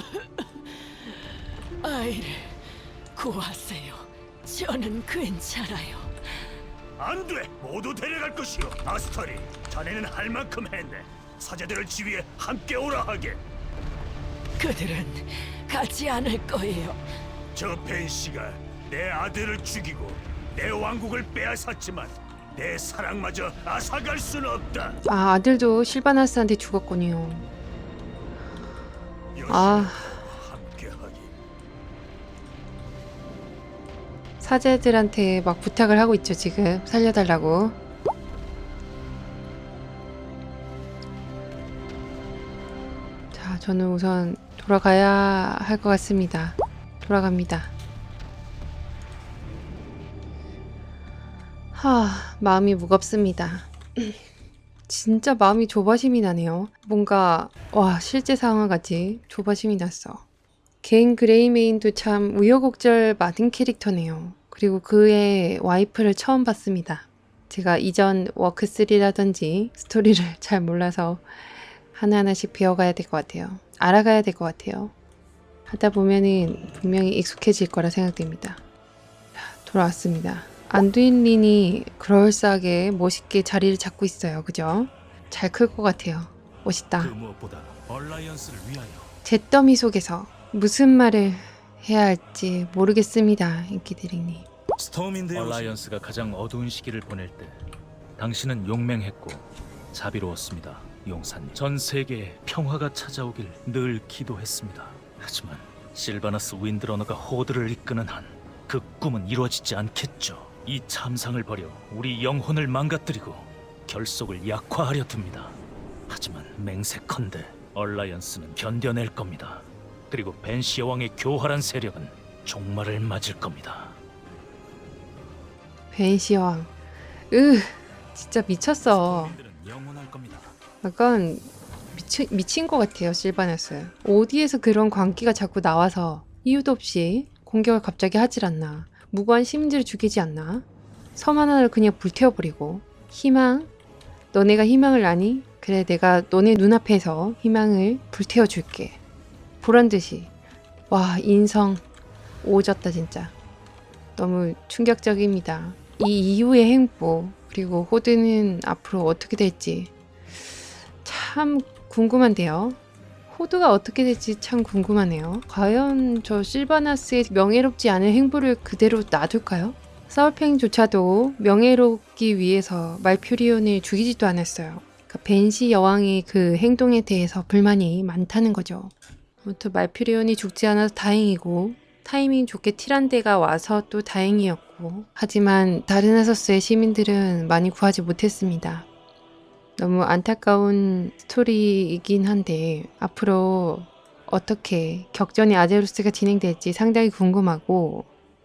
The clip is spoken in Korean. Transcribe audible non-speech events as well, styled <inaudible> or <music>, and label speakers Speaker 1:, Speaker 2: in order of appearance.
Speaker 1: 아이를 구하세요. 저는 괜찮아요.
Speaker 2: 안 돼. 모두 데려갈 것이오. 아스터리, 자네는 할 만큼 했네. 사제들을 지휘해 함께 오라 하게.
Speaker 1: 그들은 가지 않을 거예요.
Speaker 2: 저 벤씨가 내 아들을 죽이고 내 왕국을 빼앗았지만 내 사랑마저 앗아갈 수는 없다.
Speaker 3: 아 아들도 실바나스한테 죽었군요. 아. 사제들한테 막 부탁을 하고 있죠 지금 살려달라고. 자 저는 우선 돌아가야 할 것 같습니다. 돌아갑니다. 하 마음이 무겁습니다. <clears throat> 진짜 마음이 조바심이 나네요. 뭔가 와 실제 상황 같이 조바심이 났어. 개인 그레이메인도 참 우여곡절 많은 캐릭터네요. 그리고 그의 와이프를 처음 봤습니다. 제가 이전 워크3라든지 스토리를 <laughs> 잘 몰라서 하나하나씩 배워가야 될 것 같아요. 알아가야 될 것 같아요. 하다 보면은 분명히 익숙해질 거라 생각됩니다. 자, 돌아왔습니다. 안두인 린이 그럴싸하게 멋있게 자리를 잡고 있어요. 그죠? 잘 클 것 같아요. 멋있다.
Speaker 2: 위하여
Speaker 3: 잿더미 속에서 무슨 말을 해야 할지 모르겠습니다, 인기드링님.
Speaker 2: 스톰인데요.
Speaker 4: 얼라이언스가 가장 어두운 시기를 보낼 때 당신은 용맹했고 자비로웠습니다. 용사님. 전 세계에 평화가 찾아오길 늘 기도했습니다. 하지만 실바나스 윈드러너가 호드를 이끄는 한 그 꿈은 이루어지지 않겠죠. 이 참상을 버려 우리 영혼을 망가뜨리고 결속을 약화하려 듭니다. 하지만 맹세컨대 얼라이언스는 견뎌낼 겁니다. 그리고 벤시 여왕의 교활한 세력은 종말을 맞을 겁니다.
Speaker 3: 벤시 여왕. 으, 진짜 미쳤어.
Speaker 4: 스톰인들은 영원할 겁니다.
Speaker 3: 약간 미치, 미친 것 같아요, 실바나스. 어디에서 그런 광기가 자꾸 나와서 이유도 없이 공격을 갑자기 하질 않나. 무고한 시민들을 죽이지 않나. 섬 하나를 그냥 불태워버리고. 희망? 너네가 희망을 아니? 그래, 내가 너네 눈앞에서 희망을 불태워줄게. 보란 듯이. 와, 인성 오졌다, 진짜. 너무 충격적입니다. 이 이후의 행보, 그리고 호드는 앞으로 어떻게 될지 참 궁금한데요. 호드가 어떻게 될지 참 궁금하네요. 과연 저 실바나스의 명예롭지 않은 행보를 그대로 놔둘까요? 사울팽조차도 명예롭기 위해서 말퓨리온을 죽이지도 않았어요. 그러니까 벤시 여왕의 그 행동에 대해서 불만이 많다는 거죠. 아무튼 말퓨리온이 죽지 않아서 다행이고 타이밍 좋게 티란데가 와서 또 다행이었고 하지만 다르나서스의 시민들은 많이 구하지 못했습니다. 너무 안타까운 스토리이긴 한데 앞으로 어떻게 격전의 아제로스가 진행될지 상당히 궁금하고